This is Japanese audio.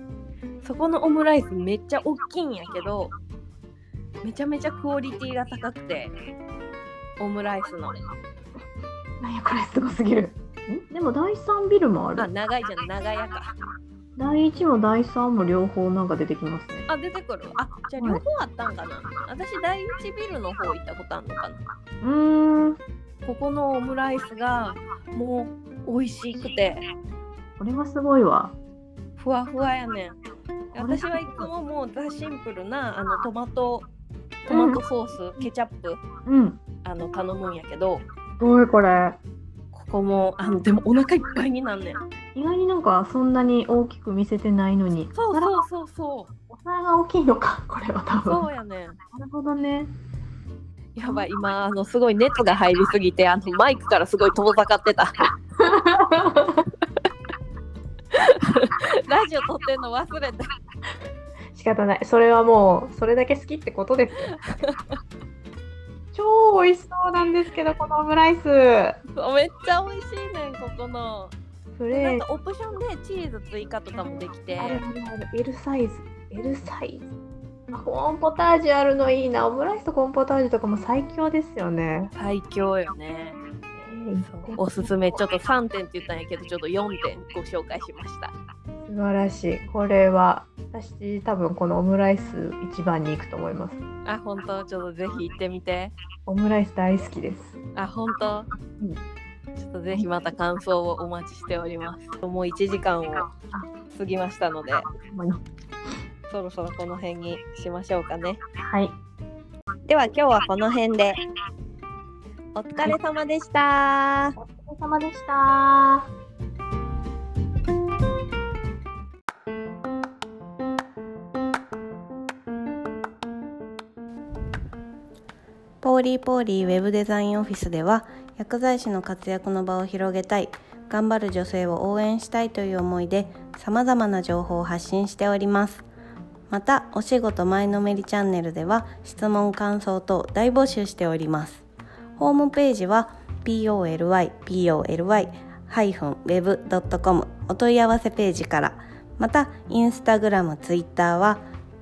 そこのオムライスめっちゃ大きいんやけどめちゃめちゃクオリティが高くてオムライスのなんやこれすごすぎるんでも第三ビルもあある長いじゃん長屋か第一も第三も両方なんか出てきますねあ、出てくる。あ、じゃあ両方あったんかな。私、第一ビルの方行ったことあるのかな。うーんここのオムライスがもう美味しくて、これはすごいわ。ふわふわやねん。私はいつももうザ・シンプルなあのトマト、トマトソース、ケチャップうん。あの頼むんやけど、すごいこれ。ここもあのでもお腹いっぱいになんねん。意外になんかそんなに大きく見せてないのに。そうお皿そうそうそう。お皿が大きいのか、これは多分。そなうやねん。るほどね。やばい、今、あのすごい熱が入りすぎて、あのマイクからすごい遠ざかってた。ラジオ撮ってんの忘れて。仕方ない。それはもうそれだけ好きってこと ですよ。超美味しそうなんですけどこのオムライス。めっちゃ美味しいねんここのプなんレーかオプションでチーズ追加とかもできてあるあるある。L サイズ。L サイズ。あコーンポタージュあるのいいな。オムライスとコーンポタージュとかも最強ですよね。最強よねえそうおすすめちょっと3点って言ったんやけどちょっと4点ご紹介しました素晴らしい。これは私多分このオムライス一番に行くと思います。あ、本当ちょっとぜひ行ってみて。オムライス大好きです。あ、本当うんちょっとぜひまた感想をお待ちしております。もう1時間を過ぎましたので、そろそろこの辺にしましょうかね。はい。では今日はこの辺で。お疲れ様でした。お疲れ様でした。ポーリーポーリーウェブデザインオフィスでは薬剤師の活躍の場を広げたい頑張る女性を応援したいという思いで様々な情報を発信しておりますまたお仕事前のめりチャンネルでは質問感想等大募集しておりますホームページは polypoly-web.com お問い合わせページからまたインスタグラムツイッターは